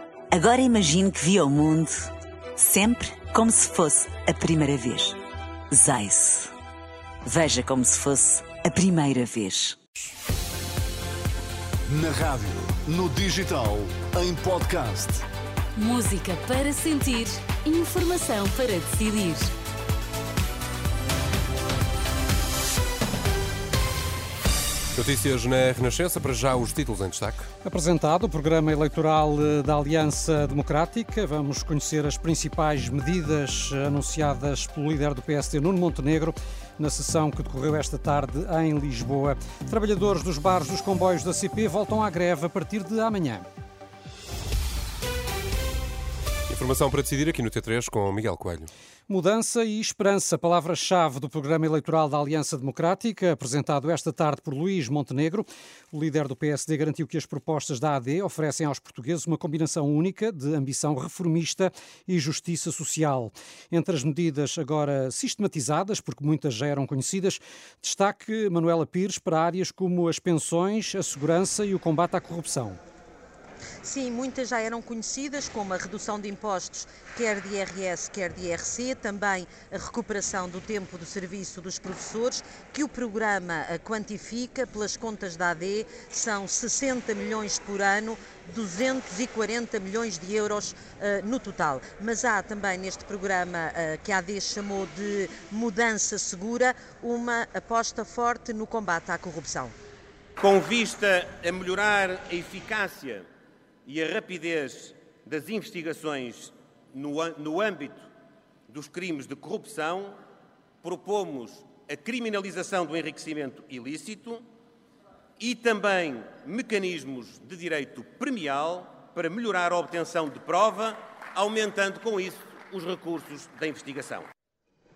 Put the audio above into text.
Agora imagine que viu o mundo sempre como se fosse a primeira vez. Zais. Veja como se fosse a primeira vez. Na rádio, no digital, em podcast. Música para sentir, informação para decidir. Notícias na Renascença, para já os títulos em destaque. Apresentado o programa eleitoral eh, da Aliança Democrática, vamos conhecer as principais medidas anunciadas pelo líder do PSD, Nuno Montenegro, na sessão que decorreu esta tarde em Lisboa. Trabalhadores dos bares dos comboios da CP voltam à greve a partir de amanhã. Informação para decidir aqui no T3 com Miguel Coelho. Mudança e esperança, palavra-chave do programa eleitoral da Aliança Democrática, apresentado esta tarde por Luís Montenegro. O líder do PSD garantiu que as propostas da AD oferecem aos portugueses uma combinação única de ambição reformista e justiça social. Entre as medidas agora sistematizadas, porque muitas já eram conhecidas, destaque Manuela Pires para áreas como as pensões, a segurança e o combate à corrupção. Sim, muitas já eram conhecidas, como a redução de impostos, quer de IRS, quer de IRC, também a recuperação do tempo de serviço dos professores, que o programa quantifica pelas contas da AD, são 60 milhões por ano, 240 milhões de euros uh, no total. Mas há também neste programa uh, que a AD chamou de mudança segura, uma aposta forte no combate à corrupção. Com vista a melhorar a eficácia e a rapidez das investigações no, no âmbito dos crimes de corrupção, propomos a criminalização do enriquecimento ilícito e também mecanismos de direito premial para melhorar a obtenção de prova, aumentando com isso os recursos da investigação.